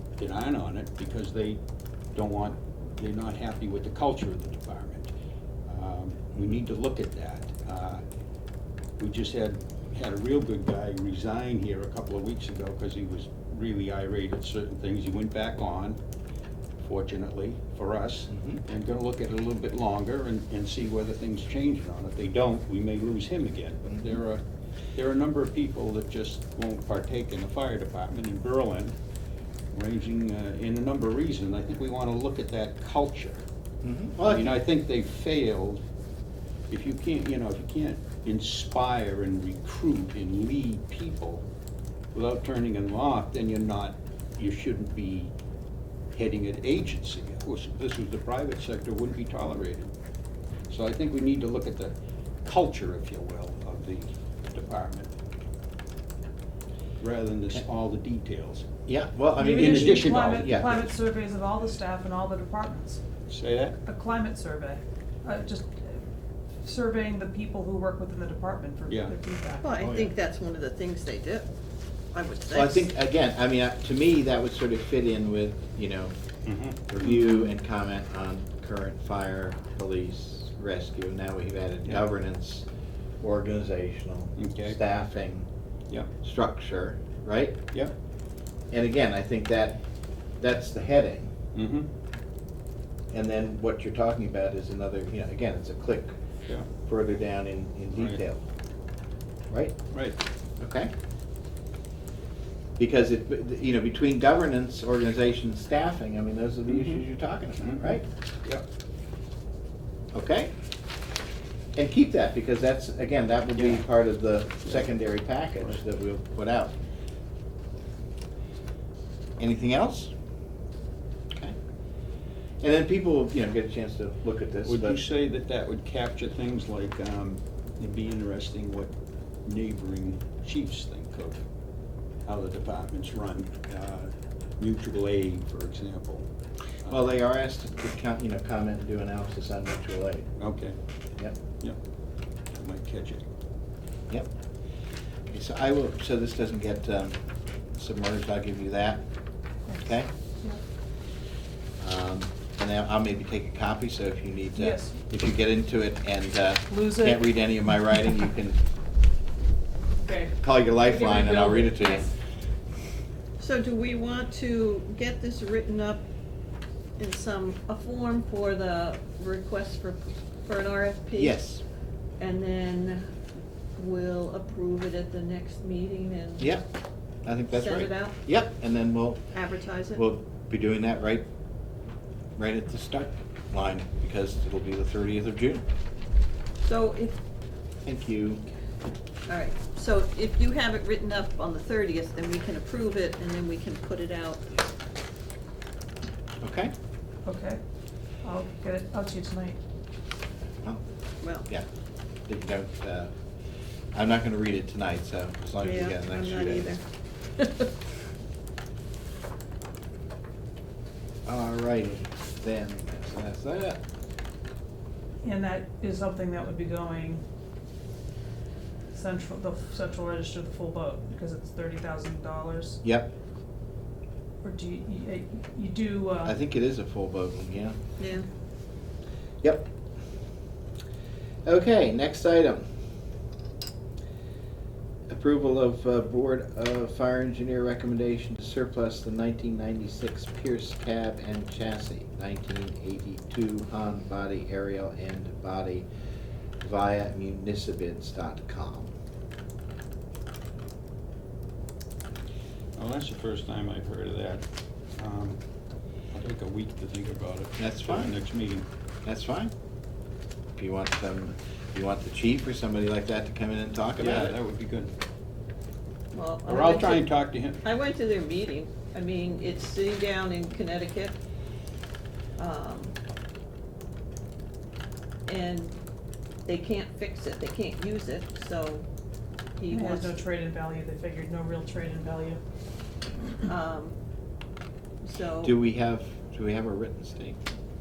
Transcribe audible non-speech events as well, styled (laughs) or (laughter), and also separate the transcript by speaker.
Speaker 1: that aren't on it, because they don't want, they're not happy with the culture of the department. Um, We need to look at that. Uh, We just had, had a real good guy resign here a couple of weeks ago, because he was really irate at certain things. He went back on, fortunately, for us
Speaker 2: Mhm.
Speaker 1: and gonna look at it a little bit longer and, and see whether things change or not. If they don't, we may lose him again. But there are, there are a number of people that just won't partake in the fire department in Berlin, ranging, uh, in a number of reasons. I think we wanna look at that culture.
Speaker 2: Mm-hmm.
Speaker 1: I mean, I think they failed. If you can't, you know, if you can't inspire and recruit and lead people without turning them off, then you're not, you shouldn't be heading an agency. Of course, if this was the private sector, wouldn't be tolerated. So I think we need to look at the culture, if you will, of the department, rather than this, all the details.
Speaker 2: Yeah, well, I mean,
Speaker 1: Maybe
Speaker 2: in
Speaker 1: they should
Speaker 2: addition,
Speaker 1: climb
Speaker 2: to
Speaker 1: it-
Speaker 2: yeah.
Speaker 3: Climate surveys of all the staff and all the departments,
Speaker 1: Say that?
Speaker 3: a climate survey, uh, just uh, surveying the people who work within the department for
Speaker 1: Yeah.
Speaker 3: their feedback.
Speaker 4: Well,
Speaker 2: Oh,
Speaker 4: I
Speaker 2: yeah.
Speaker 4: think that's one of the things they do, I would think.
Speaker 2: Well, I think, again, I mean, uh, to me, that would sort of fit in with, you know, review and comment on current fire, police, rescue. Now we've added
Speaker 1: Yeah.
Speaker 2: governance, organizational,
Speaker 1: Okay.
Speaker 2: staffing,
Speaker 1: Yeah,
Speaker 2: structure, right?
Speaker 1: yeah,
Speaker 2: And again, I think that, that's the heading.
Speaker 1: mm-hmm,
Speaker 2: And then what you're talking about is another, you know, again, it's a click
Speaker 1: yeah,
Speaker 2: further down in, in
Speaker 1: Right.
Speaker 2: detail. Right?
Speaker 1: right,
Speaker 2: Okay. Because it, you know, between governance, organization, staffing, I mean, those are the
Speaker 1: Mhm.
Speaker 2: issues you're talking about,
Speaker 1: Mhm.
Speaker 2: right?
Speaker 1: yeah.
Speaker 2: Okay? And keep that, because that's, again, that will be
Speaker 1: Yeah.
Speaker 2: part of the secondary package that we'll put out. Anything else? Okay. And then people, you know, get a chance to look at this,
Speaker 1: Would you
Speaker 2: but,
Speaker 1: say that that would capture things like, um, it'd be interesting what neighboring chiefs think of how the departments run, uh, mutual aid, for example? Uh,
Speaker 2: well, they are asked to, co- you know, comment and do analysis on mutual aid.
Speaker 1: Okay,
Speaker 2: Yep,
Speaker 1: yep, that might catch it.
Speaker 2: yep. Okay, so I will, so this doesn't get um, submerged, I'll give you that, okay?
Speaker 3: Yeah.
Speaker 2: Um, And then I'll maybe take a copy, so if you need to,
Speaker 3: Yes.
Speaker 2: if you get into it and uh,
Speaker 3: Lose it.
Speaker 2: can't read any of my writing, you can
Speaker 3: Okay.
Speaker 2: call your lifeline and I'll read it to you.
Speaker 3: Yes.
Speaker 4: So do we want to get this written up in some, a form for the request for, for an RFP?
Speaker 2: Yes,
Speaker 4: And then we'll approve it at the next meeting and
Speaker 2: yep, I think that's right.
Speaker 4: Send it out?
Speaker 2: Yep, and then we'll,
Speaker 4: advertise it?
Speaker 2: we'll be doing that right, right at the start line, because it'll be the thirtieth of June.
Speaker 4: So if,
Speaker 2: Thank you.
Speaker 4: all right, so if you have it written up on the thirtieth, then we can approve it and then we can put it out.
Speaker 2: Okay?
Speaker 3: Okay, I'll get it out to you tonight.
Speaker 2: Well,
Speaker 4: Well,
Speaker 2: yeah, If you don't, uh, I'm not gonna read it tonight, so as long as you
Speaker 4: yeah,
Speaker 2: get the next
Speaker 4: I'm
Speaker 2: few
Speaker 4: not
Speaker 2: days.
Speaker 4: either. (laughs)
Speaker 2: All righty, then, so that's that.
Speaker 3: And that is something that would be going central, the central register, the full boat, because it's thirty thousand dollars.
Speaker 2: Yep,
Speaker 3: Or do you, you- you do, uh.
Speaker 2: I think it is a full vote, yeah.
Speaker 4: Yeah,
Speaker 2: Yep. Okay, next item. Approval of uh, Board of Fire Engineer recommendation to surplus the nineteen ninety-six Pierce cab and chassis, nineteen eighty-two Han body aerial and body via municibids.com.
Speaker 1: Well, that's the first time I've heard of that. Um, I'll take a week to think about it.
Speaker 2: That's
Speaker 1: for the
Speaker 2: fine.
Speaker 1: Next meeting.
Speaker 2: That's fine. If you want them, if you want the chief or somebody like that to come in and talk about
Speaker 1: Yeah,
Speaker 2: it.
Speaker 1: that would be good.
Speaker 4: well. I
Speaker 1: Or I'll
Speaker 4: went
Speaker 1: try
Speaker 4: to-
Speaker 1: and talk to him.
Speaker 4: I went to their meeting. I mean, it's sitting down in Connecticut. Um, And they can't fix it, they can't use it, so he
Speaker 3: It has
Speaker 4: wants,
Speaker 3: no trade-in value, they figured no real trade-in value.
Speaker 4: um, so.
Speaker 2: Do we have, do we have a written statement?